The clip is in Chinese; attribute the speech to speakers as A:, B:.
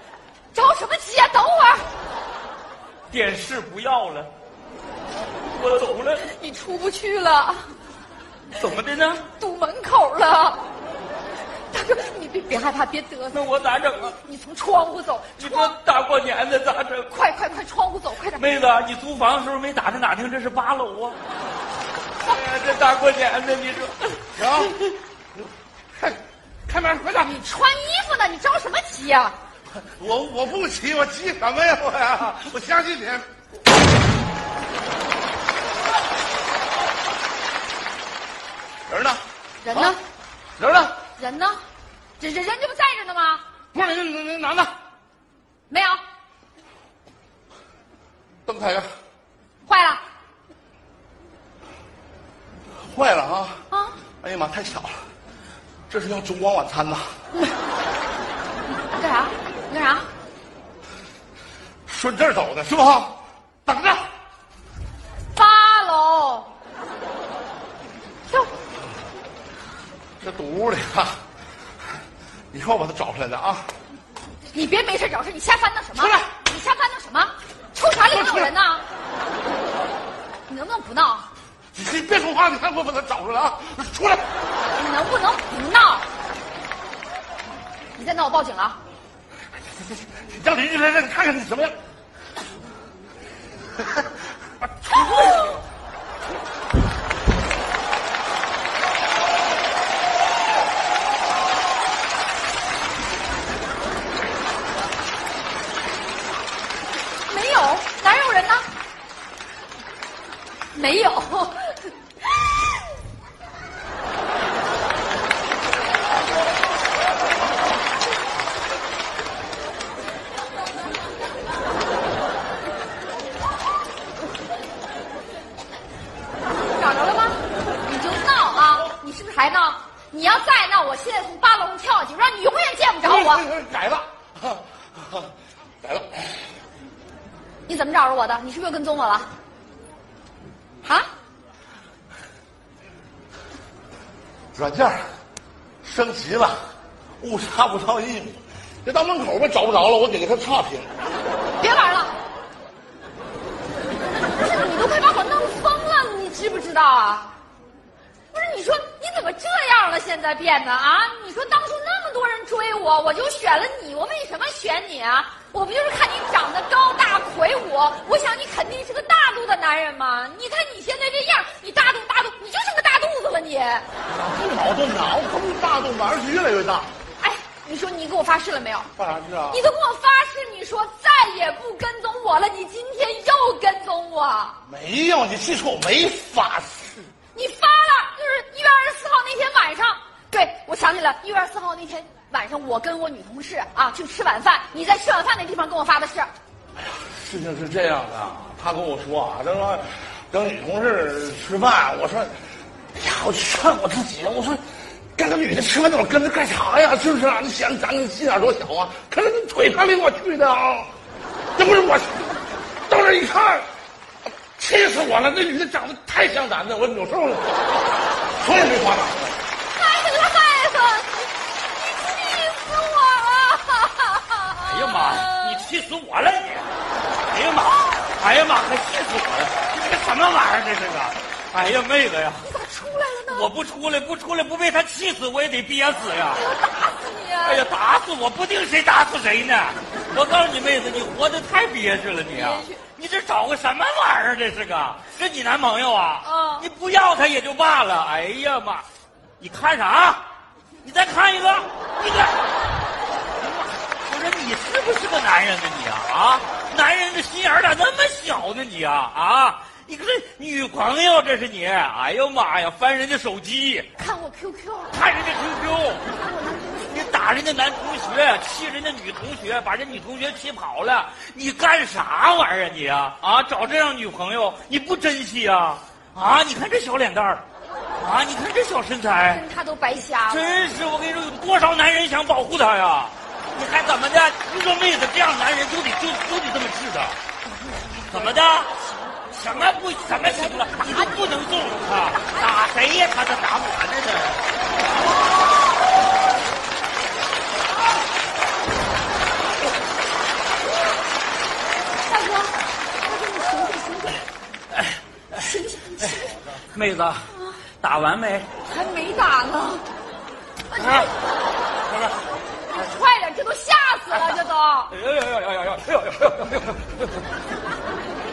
A: 着什么急啊？等会儿
B: 电视不要了，我走了，
A: 你出不去了，
B: 怎么的呢？
A: 堵门口了。大哥，你别别害怕，别嘚瑟，
B: 那我咋整啊？
A: 你从窗户走，
B: 你说大过年的咋整？
A: 快快快，窗户走，快点。
B: 妹子，你租房的时候没打听打听，这是八楼啊！哎呀，这大过年的，你说哎
C: 停！开开门，快点！
A: 你穿衣服呢，你着什么急啊？
C: 我我不急，我急什么呀？我呀，我相信你。人呢？
A: 人呢？
C: 啊人呢？
A: 人呢？人人人这不在着呢吗？
C: 不是，那那男的，
A: 没有，
C: 灯开开，
A: 坏了
C: 坏了啊！
A: 啊！
C: 哎呀妈，太巧了，这是要烛光晚餐呐！
A: 你干啥？你干啥？
C: 顺这儿走的是吧？等着，
A: 八楼。哟，
C: 这堵屋里啊，以后把他找出来的啊！
A: 你别没事找事，你瞎翻腾什么
C: 出来？
A: 你瞎翻腾什么？抽查里
C: 快
A: 没有
C: 出来
A: 人呢？你能不能不闹？
C: 你你别说话，你看我把他找出来啊！出来，
A: 你能不能不闹？你再闹我报警了！
C: 你让邻居来让你看看你什么样。
A: 没有，哪有人呢？没有。找着了吗？你就闹啊！你是不是还闹？你要再闹，我现在从八楼上跳下去，让你永远见不着我。
C: 哎改了，改了，
A: 你怎么找着我的？你是不是又跟踪我了？啊？
C: 软件儿升级了，误差不到一米，这到门口吧找不着了，我得给他差评。
A: 别玩了！不是你都快把我弄疯了，你知不知道啊？不是你说你怎么这样了？现在变得啊？你说当初那么多人追我，我就选了你，我为什么选你啊？我不就是看你长得高大魁梧，我想你肯定是个大度的男人嘛？你看你现在这样，你大度大度，你就剩个大肚子了你。
C: 不矛盾呐，我可不大肚子，而且越来越大。
A: 哎，你说你给我发誓了没有？
C: 干啥去啊？
A: 你都跟我发誓，你说再也不跟踪我了，你今天又跟踪我。
C: 没有，你记住，我没法誓。
A: 你发了，就是一月二十四号那天晚上。对，我想起来，一月二十四号那天晚上，我跟我女同事啊去吃晚饭，你在吃晚饭那地方跟我发的誓。
C: 事情是这样的，他跟我说啊，他说跟女同事吃饭，我说，哎呀，我劝我自己，我说跟个女的吃饭，我跟着干啥呀？是不是啊？你想咱这心眼多小啊？可是你腿上领我去的啊，这不是我到那一看，气死我了！那女的长得太像咱的，我扭瘦了，头也没花脑。
A: 太赖了，你气死
B: 哎
A: 我了！
B: 呀妈呀，你气死我了你！哎呀妈，哎呀妈，还气死我了！这个什么玩意儿这是个？哎呀妹子呀，
A: 你咋出来了呢？
B: 我不出来，不出来，不被他气死，我也得憋死呀！
A: 我要打死你！
B: 哎呀，打死我不定谁打死谁呢！我告诉你，妹子，你活得太憋屈了，你啊
A: 憋屈！
B: 你这找个什么玩意儿？这是个，这你男朋友啊？
A: 嗯
B: 你不要他也就罢了，哎呀妈！你看啥？你再看一个，一个。我说你是不是个男人呢？你啊啊！男人的心眼儿咋那么小呢？你啊啊！你个这女朋友，这是你！哎呦妈呀，翻人家手机，
A: 看我 QQ，
B: 看人家 QQ。你打人家男同学，气人家女同学，把人女同学气跑了，你干啥玩意儿啊你啊啊！找这样女朋友，你不珍惜啊啊！你看这小脸蛋儿，啊，你看这小身材，
A: 跟他都白瞎了。
B: 真是我跟你说，有多少男人想保护她呀？你还怎么的？你说妹子，这样男人都得就都得这么治的，怎么的？什么不什么行了？你就不能纵容他？打谁呀？他这打我呢这是。
A: 大哥，大哥，你醒醒醒醒，醒醒醒醒！
B: 妹子，打完没？
A: 还没打呢。
B: 啊
A: 哎，
B: 不是。
A: 你快点，这都吓死了，这都。
B: 哎呦呦呦呦呦呦呦呦呦！